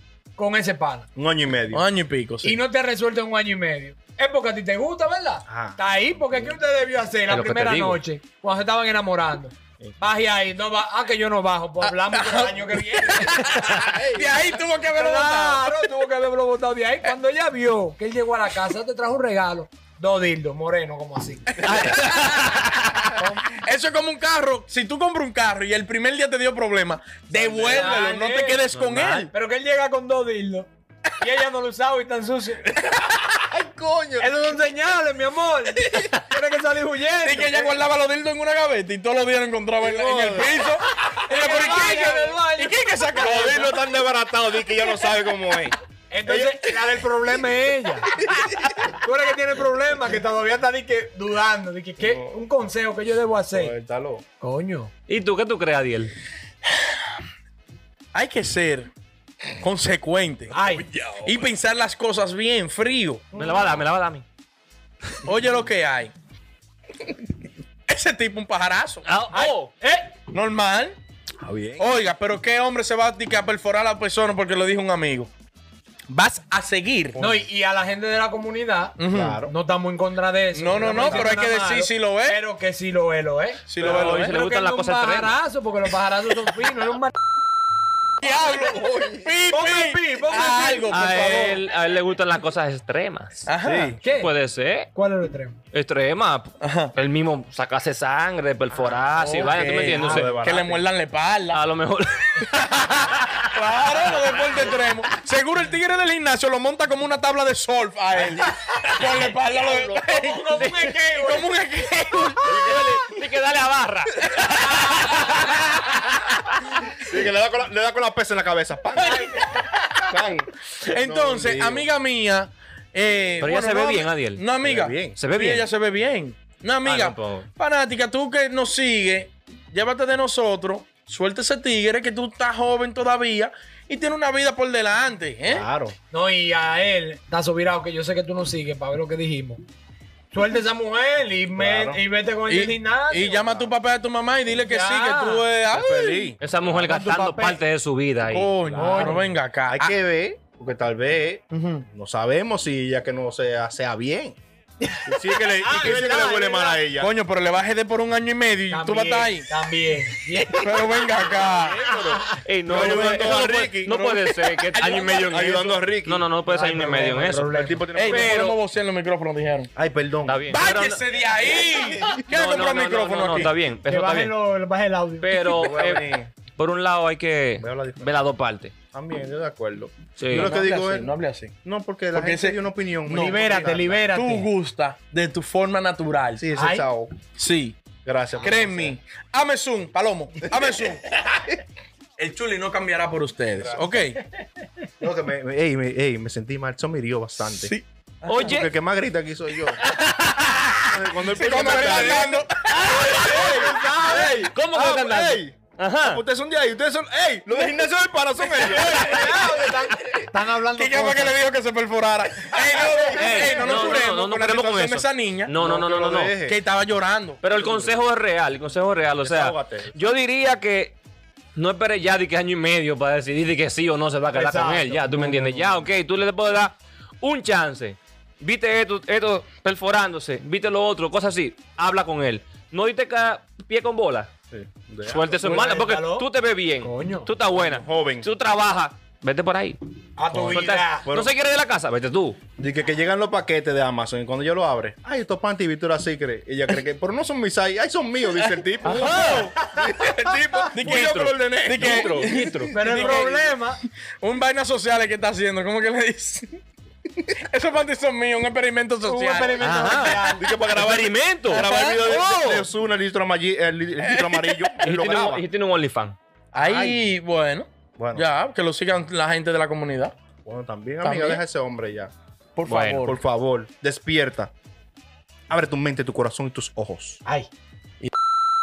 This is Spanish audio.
con ese pana? Un año y medio. Un año y pico, sí. Y no te ha resuelto en un año y medio. Es porque a ti te gusta, ¿verdad? Ajá. Está ahí, porque ¿qué usted debió hacer Es la lo que te primera digo. noche cuando se estaban enamorando? Baje ahí, no ba- ah, que yo no bajo, pues hablamos el año que viene. De ahí tuvo ah, que haberlo votado. claro, tuvo que haberlo botado de ahí. Cuando ella vio que él llegó a la casa, te trajo un regalo. Dos dildos, moreno, como así. Eso es como un carro. Si tú compras un carro y el primer día te dio problema, devuélvelo. No te quedes con él. Pero que él llega con dos dildos. Y ella no lo usaba y tan sucio. ¡Ay, coño! Esos son señales, mi amor. Tienes que salir huyendo. Y que ella guardaba los dildos en una gaveta y todos los días lo encontraba en, la- en el piso. Y yo, pero ¿y quién En el baño. que- ¿Y quién que saca Los los dedos dildos? están desbaratados, di que ya no sabe cómo es. Entonces, la del problema es ella. Tú eres que tiene el problema, que todavía está di que, dudando. De que, ¿qué? un consejo que yo debo hacer. Suéltalo. Coño. ¿Y tú qué tú crees, Adiel? Hay que ser consecuente Ay. y pensar las cosas bien, frío. Me la va a dar, me la va a dar a mí. Oye lo que hay. Ese tipo un pajarazo. Ah, oh. ¿Eh? Normal. Oh, Oiga, pero qué hombre se va a, di que a perforar a la persona porque lo dijo un amigo. Vas a seguir. No, y, y a la gente de la comunidad, Ujú. Claro. no estamos en contra de eso. No, no, no, pero hay que nada decir si lo es. Pero que si lo es, lo es. Si Pero lo ve, lo hoy ve. se le Pero gustan que él las no es cosas un extremas. pajarazo, porque los pajarazos son finos. Es un mar... Diablo. Pi, Ponme pi, ponme pi. Algo, por A favor. Ah, él, a él le gustan las cosas extremas. Ajá. Sí. ¿Qué? Puede ser. ¿Cuál es el extremo? Extrema. Ajá. Él mismo sacarse sangre, perforarse y Ok. vaina, ¿tú me entiendes? Ah, O sea, que le muerdan la espalda. a lo mejor. Ah. Claro, los deportes extremos. Seguro el tigre del gimnasio lo monta como una tabla de surf a él. Con la espalda lo Como un ¿eh? esquema. Como un esquema. Tienes que darle a barra. Sí, que le da con la, le da con la pesa en la cabeza. ¡Pam! ¡Pam! Entonces, No, amiga mía. eh, Pero ella se ve no, bien, ami- Adiel. No, amiga. Se ve bien. Se ve Sí, bien. Ella se ve bien. No, Ah, amiga. no, po. fanática, tú que nos sigues, llévate de nosotros. Suelta ese tigre que tú estás joven todavía y tiene una vida por delante. ¿eh? Claro. No, y a él, está Virado, que yo sé que tú no sigues para ver lo que dijimos. Suelta esa mujer y, me- Claro. y vete con ella al Y, gimnasio. y llama a tu papá y a tu mamá y dile que Ya. sí, que tú eres ay, Feliz. Esa mujer Con tu gastando papel. parte de su vida ahí. Coño, pero venga acá. Hay Ah, que ver, porque tal vez ujú. no sabemos si ella que no sea, sea bien. Y sí que le, y Ah, que, sí que verdad, le huele mal a verdad. ella. Coño, pero le bajé de por un año y medio y También, tú vas a estar ahí. También. Bien. Pero venga acá. Ey, no, Pero no, eso ayudando a no puede- Ricky, no bro. puede ser que año y medio en eso. Ayudando a Ricky. No, no, no puede ser año y medio en eso. El tipo tiene Ey, Pero- pero no vocear en los micrófonos, dijeron. Ay, perdón. Está bien. ¡Váyese de ahí! ¿Qué Pero no, no- eh, no, comprar no, no, micrófono no, no, aquí? está bien. Que Eso está baje, bien. lo- baje el audio. Pero, Voy a eh, venir. por un lado, hay que Voy a hablar diferente. ver las dos partes. También, estoy de acuerdo. Sí. Yo lo No que hable digo así, es. No hable así. No, porque la Porque gente ese- tiene una opinión. No. libérate, libérate. Tú gusta de tu forma natural. Sí, ese Ay. chao. Sí. Ah, Gracias. Créeme. Ame zoom, Palomo. Ame zoom. El chuli no cambiará por ustedes. Ok. No, que me, me- ey, me, ey, me sentí mal. Eso me hirió bastante. Sí. Porque Oye, el que más grita aquí soy yo. Cuando él Cuando me están dando- Ah, ¿cómo que están dando? Ajá. Ah, Ustedes son de ahí, ustedes son. ¡Ey! Los de gimnasio del para son ellos. Están hablando ¿Qué fue cosas. que le dijo que se perforara? Ey, no, Ey, ey, no nos no, curemos no, no, no con la curemos con situación de eso. esa niña No, no, no, no, no. no. deje. que estaba llorando. Pero el consejo es real, el consejo es real. O sea, Desahógate. yo diría que no esperes ya de que año y medio para decidir de que sí o no se va a quedar con Exacto. él. Ya, tú me entiendes. Ya, ok, tú le puedes dar un chance. Viste esto, esto perforándose, viste lo otro, cosas así. Habla con él. No diste ca- pie con bola. Sí, de- Suerte su hermana, porque déjalo. tú te ves bien. Coño. Tú estás buena. Joven. Tú trabajas. Vete por ahí. A tu Suelta- vida. no se quiere ir de la casa, vete tú. Dice que, que llegan los paquetes de Amazon y cuando yo lo abre, ay, estos panty Victoria's Secret. Y ella cree que, pero no son mis ahí, ay, son míos, dice el tipo. el tipo, fui yo que lo ordené. Nitro. Pero el problema, Un vaina social es que está haciendo, ¿cómo que le dice? Esos panties son míos, un experimento un social. experimento Ajá. social. Dice que para grabar, Experimento. para grabar el video de, Oh. de- de Ozuna, el litro amarillo, el, li- el litro amarillo y Y lo tiene, graba. un- y tiene un OnlyFans. Ah, Ahí, bueno, Bueno. Ya, que lo sigan la gente de la comunidad. Bueno, también, amiga, También. deja ese hombre ya. Por Bueno, favor. Por favor, despierta. Abre tu mente, tu corazón y tus ojos. Ay.